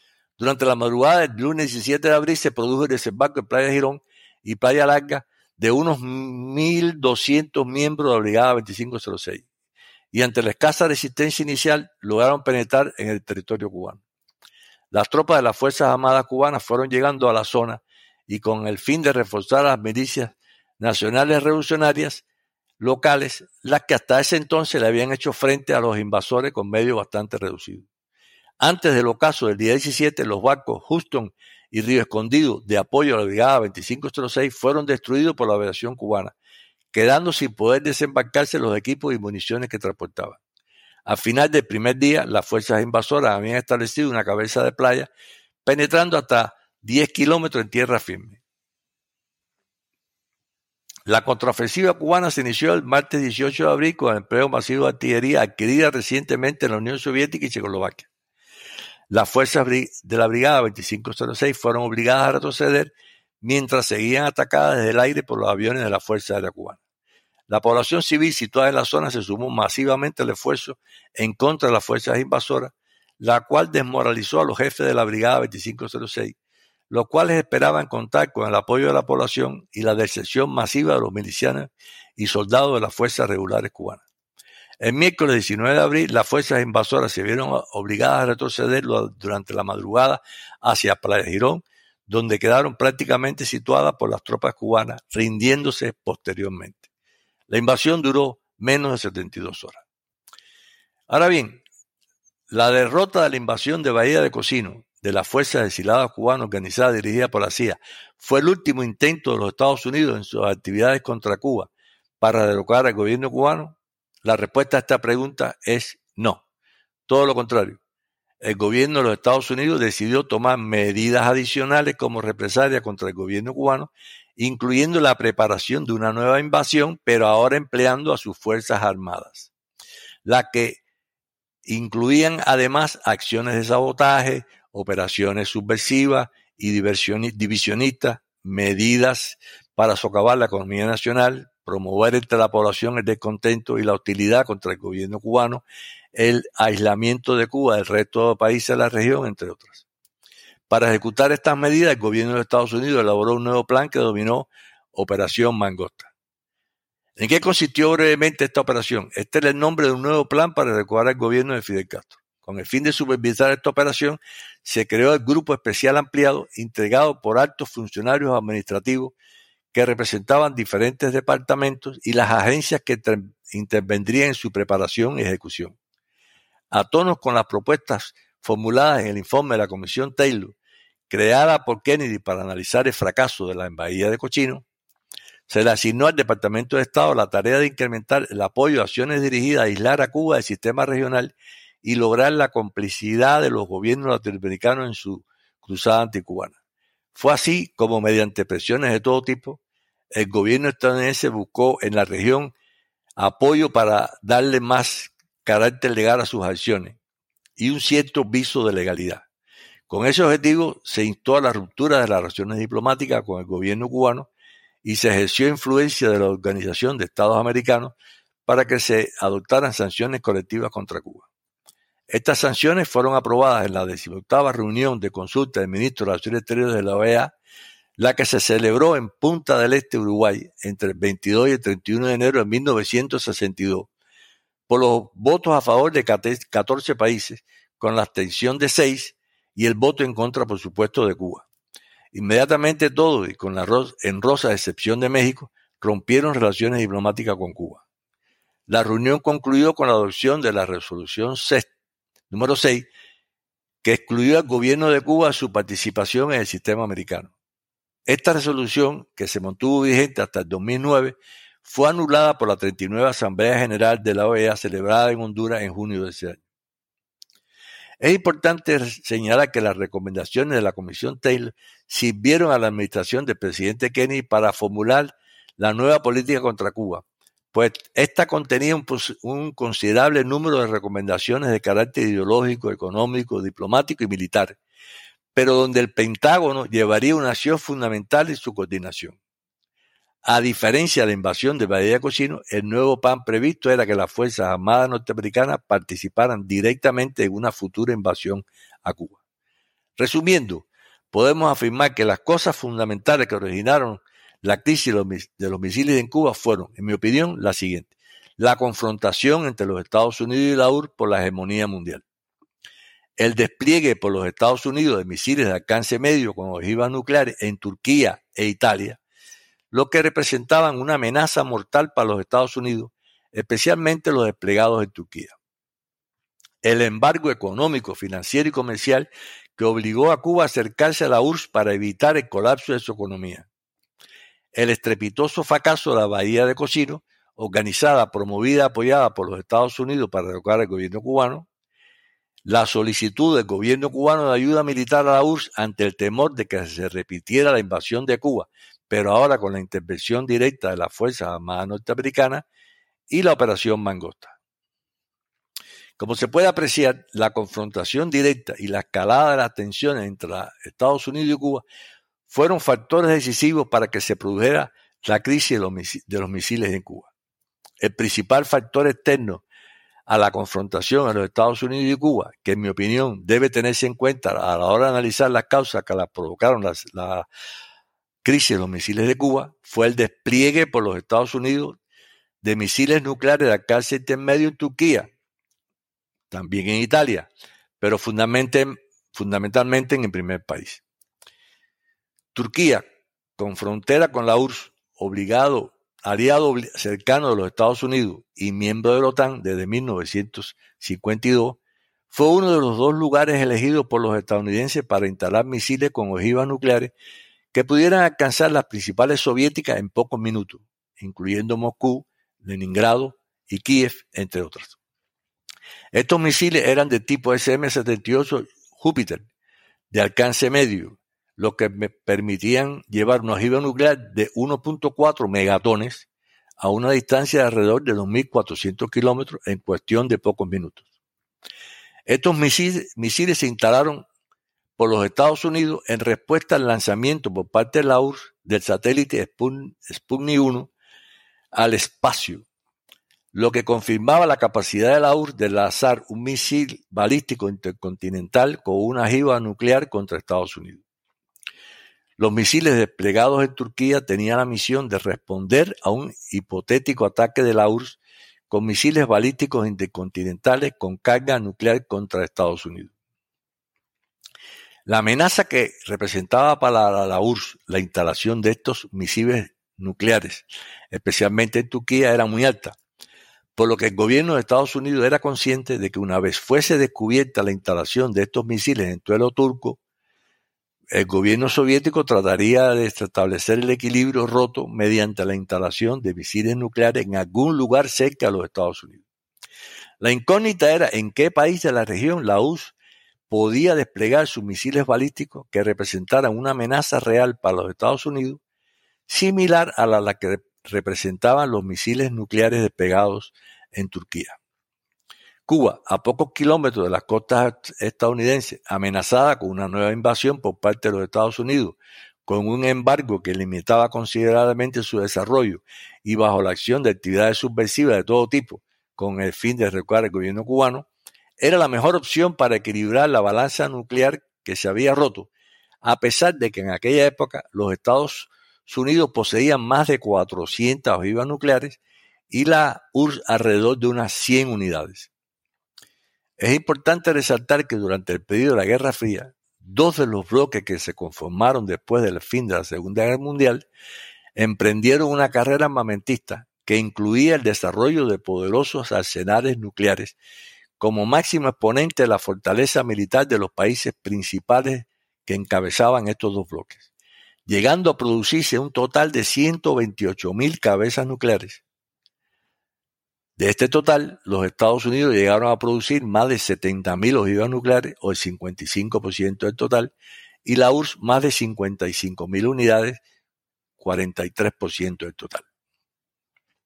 Durante la madrugada del lunes 17 de abril se produjo el desembarco en Playa Girón y Playa Larga de unos 1.200 miembros de la Brigada 2506 y ante la escasa resistencia inicial lograron penetrar en el territorio cubano. Las tropas de las Fuerzas Armadas cubanas fueron llegando a la zona y con el fin de reforzar las milicias nacionales revolucionarias locales, las que hasta ese entonces le habían hecho frente a los invasores con medios bastante reducidos. Antes del ocaso del día 17, los barcos Houston y Río Escondido de apoyo a la Brigada 2506 fueron destruidos por la aviación cubana, quedando sin poder desembarcarse los equipos y municiones que transportaban. Al final del primer día, las fuerzas invasoras habían establecido una cabeza de playa, penetrando hasta 10 kilómetros en tierra firme. La contraofensiva cubana se inició el martes 18 de abril con el empleo masivo de artillería adquirida recientemente en la Unión Soviética y Checoslovaquia. Las fuerzas de la Brigada 2506 fueron obligadas a retroceder mientras seguían atacadas desde el aire por los aviones de la Fuerza Aérea Cubana. La población civil situada en la zona se sumó masivamente al esfuerzo en contra de las fuerzas invasoras, la cual desmoralizó a los jefes de la Brigada 2506, los cuales esperaban contar con el apoyo de la población y la deserción masiva de los milicianos y soldados de las fuerzas regulares cubanas. El miércoles 19 de abril, las fuerzas invasoras se vieron obligadas a retroceder durante la madrugada hacia Playa Girón, donde quedaron prácticamente situadas por las tropas cubanas, rindiéndose posteriormente. La invasión duró menos de 72 horas. Ahora bien, la derrota de la invasión de Bahía de Cocino de las fuerzas exiladas cubanas organizadas dirigida por la CIA fue el último intento de los Estados Unidos en sus actividades contra Cuba para derrocar al gobierno cubano. La respuesta a esta pregunta es no. Todo lo contrario el gobierno de los Estados Unidos decidió tomar medidas adicionales como represalia contra el gobierno cubano, incluyendo la preparación de una nueva invasión, pero ahora empleando a sus Fuerzas Armadas, la que incluían además acciones de sabotaje, operaciones subversivas y divisionistas, medidas para socavar la economía nacional, promover entre la población el descontento y la hostilidad contra el gobierno cubano, el aislamiento de Cuba del resto de países de la región, entre otras. Para ejecutar estas medidas, el gobierno de Estados Unidos elaboró un nuevo plan que dominó Operación Mangosta. ¿En qué consistió brevemente esta operación? Este era el nombre de un nuevo plan para recuperar el gobierno de Fidel Castro. Con el fin de supervisar esta operación, se creó el Grupo Especial Ampliado, integrado por altos funcionarios administrativos que representaban diferentes departamentos y las agencias que intervendrían en su preparación y ejecución a tono con las propuestas formuladas en el informe de la Comisión Taylor, creada por Kennedy para analizar el fracaso de la embajada de Cochino, se le asignó al Departamento de Estado la tarea de incrementar el apoyo a acciones dirigidas a aislar a Cuba del sistema regional y lograr la complicidad de los gobiernos latinoamericanos en su cruzada anticubana. Fue así como, mediante presiones de todo tipo, el gobierno estadounidense buscó en la región apoyo para darle más carácter legal a sus acciones y un cierto viso de legalidad. Con ese objetivo se instó a la ruptura de las relaciones diplomáticas con el gobierno cubano y se ejerció influencia de la Organización de Estados Americanos para que se adoptaran sanciones colectivas contra Cuba. Estas sanciones fueron aprobadas en la 18 reunión de consulta del ministro de Relaciones Exteriores de la OEA, la que se celebró en Punta del Este, Uruguay, entre el 22 y el 31 de enero de 1962, por los votos a favor de 14 países, con la abstención de 6 y el voto en contra, por supuesto, de Cuba. Inmediatamente todos, y con la en rosa excepción de México, rompieron relaciones diplomáticas con Cuba. La reunión concluyó con la adopción de la resolución número 6, que excluyó al gobierno de Cuba su participación en el sistema americano. Esta resolución, que se mantuvo vigente hasta el 2009, fue anulada por la 39 Asamblea General de la OEA celebrada en Honduras en junio de ese año. Es importante señalar que las recomendaciones de la Comisión Taylor sirvieron a la administración del presidente Kennedy para formular la nueva política contra Cuba, pues esta contenía un, considerable número de recomendaciones de carácter ideológico, económico, diplomático y militar, pero donde el Pentágono llevaría una acción fundamental en su coordinación. A diferencia de la invasión de Bahía Cocino, el nuevo plan previsto era que las Fuerzas Armadas norteamericanas participaran directamente en una futura invasión a Cuba. Resumiendo, podemos afirmar que las cosas fundamentales que originaron la crisis de los misiles en Cuba fueron, en mi opinión, las siguientes. La confrontación entre los Estados Unidos y la URSS por la hegemonía mundial. El despliegue por los Estados Unidos de misiles de alcance medio con ojivas nucleares en Turquía e Italia lo que representaban una amenaza mortal para los Estados Unidos, especialmente los desplegados en Turquía. El embargo económico, financiero y comercial que obligó a Cuba a acercarse a la URSS para evitar el colapso de su economía. El estrepitoso fracaso de la Bahía de Cocino, organizada, promovida, apoyada por los Estados Unidos para derrocar al gobierno cubano, la solicitud del gobierno cubano de ayuda militar a la URSS ante el temor de que se repitiera la invasión de Cuba, pero ahora con la intervención directa de las Fuerzas Armadas norteamericanas y la Operación Mangosta. Como se puede apreciar, la confrontación directa y la escalada de las tensiones entre Estados Unidos y Cuba fueron factores decisivos para que se produjera la crisis de los, misiles en Cuba. El principal factor externo a la confrontación en los Estados Unidos y Cuba, que en mi opinión debe tenerse en cuenta a la hora de analizar las causas que la provocaron la crisis de los misiles de Cuba, fue el despliegue por los Estados Unidos de misiles nucleares de alcance intermedio en Turquía, también en Italia, pero fundamentalmente en el primer país. Turquía, con frontera con la URSS, obligado aliado cercano de los Estados Unidos y miembro de la OTAN desde 1952, fue uno de los dos lugares elegidos por los estadounidenses para instalar misiles con ojivas nucleares que pudieran alcanzar las principales soviéticas en pocos minutos, incluyendo Moscú, Leningrado y Kiev, entre otros. Estos misiles eran de tipo SM-78 Júpiter, de alcance medio, lo que me permitían llevar una ojiva nuclear de 1.4 megatones a una distancia de alrededor de 2.400 kilómetros en cuestión de pocos minutos. Estos misiles, se instalaron por los Estados Unidos en respuesta al lanzamiento por parte de la URSS del satélite Sputnik 1 al espacio, lo que confirmaba la capacidad de la URSS de lanzar un misil balístico intercontinental con una ojiva nuclear contra Estados Unidos. Los misiles desplegados en Turquía tenían la misión de responder a un hipotético ataque de la URSS con misiles balísticos intercontinentales con carga nuclear contra Estados Unidos. La amenaza que representaba para la URSS la instalación de estos misiles nucleares, especialmente en Turquía, era muy alta, por lo que el gobierno de Estados Unidos era consciente de que una vez fuese descubierta la instalación de estos misiles en suelo turco, el gobierno soviético trataría de establecer el equilibrio roto mediante la instalación de misiles nucleares en algún lugar cerca de los Estados Unidos. La incógnita era en qué país de la región la URSS podía desplegar sus misiles balísticos que representaran una amenaza real para los Estados Unidos, similar a la que representaban los misiles nucleares desplegados en Turquía. Cuba, a pocos kilómetros de las costas estadounidenses, amenazada con una nueva invasión por parte de los Estados Unidos, con un embargo que limitaba considerablemente su desarrollo y bajo la acción de actividades subversivas de todo tipo, con el fin de recuperar el gobierno cubano, era la mejor opción para equilibrar la balanza nuclear que se había roto, a pesar de que en aquella época los Estados Unidos poseían más de 400 ojivas nucleares y la URSS alrededor de unas 100 unidades. Es importante resaltar que durante el periodo de la Guerra Fría, dos de los bloques que se conformaron después del fin de la Segunda Guerra Mundial emprendieron una carrera armamentista que incluía el desarrollo de poderosos arsenales nucleares como máximo exponente de la fortaleza militar de los países principales que encabezaban estos dos bloques, llegando a producirse un total de 128 mil cabezas nucleares, de este total, los Estados Unidos llegaron a producir más de 70.000 ojivas nucleares, o el 55% del total, y la URSS más de 55.000 unidades, 43% del total.